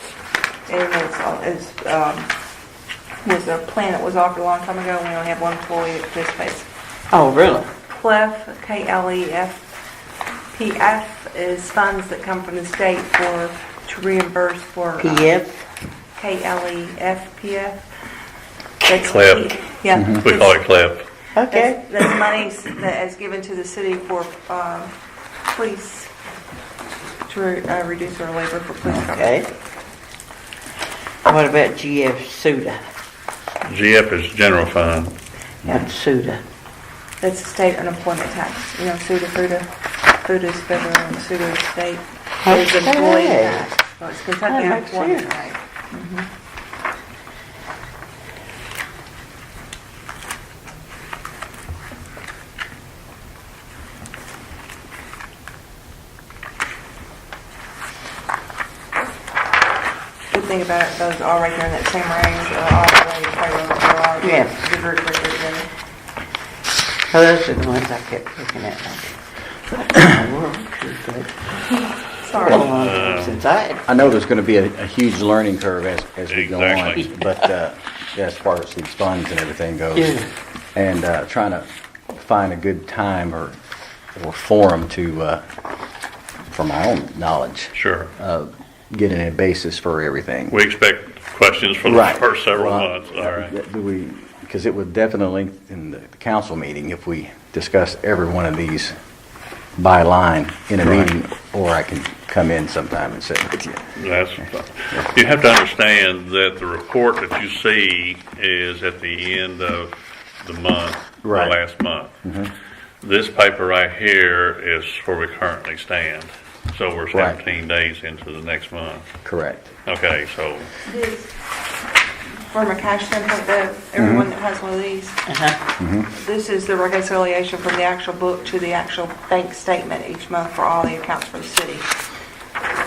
it was, uh, is, um, was a plan that was offered a long time ago, we only have one employee that participates. Oh, really? CLEF, E K-L-E-F, P-F is funds that come from the state for, to reimburse for. uh, E PF? K-L-E-F, P-F. CLEF. Yeah. E We call it CLEP. Mm-hmm. Okay. That's that's monies that is given to the city for um, police, to re- uh, reduce our labor for police. Okay. What about GF SUDA? GF is general fund. That's SUDA. That's the state unemployment tax, you know, SUDA, FUDA, FUDA is federal, and SUDA is state. There's employee Okay. tax, so it's Kentucky That makes unemployment sense. tax. Mm-hmm. Good thing about it, those are right there in that same range, uh, all the way, payroll, they're all Yeah. diverted right there together. Oh, those are the ones I kept looking at. like, World Trade Federal. Sorry. Been a long time Since I had I know there's going to be a, a huge learning curve as, as we go Exactly. on, but uh, as far as these funds and everything goes, Yeah. and uh, trying to find a good time or or forum to, uh, for my own knowledge, Sure. uh, get a basis for everything. We expect questions for the Right. first several Well, months. All right. Do we? Because it would definitely in the council meeting if we discuss every one of these by line in a meeting, or I can come in sometime and sit with you. That's, you have to understand that the report that you see is at the end of the month, the Right. Mm-hmm. last month. This paper right here is where we currently stand. So we're Right. 17 days into the next month. Correct. Okay, so These, From a cash standpoint, though, everyone that has one of these, Mm-hmm. this is the reconciliation from the actual book to the actual bank statement each month for all the accounts for the city.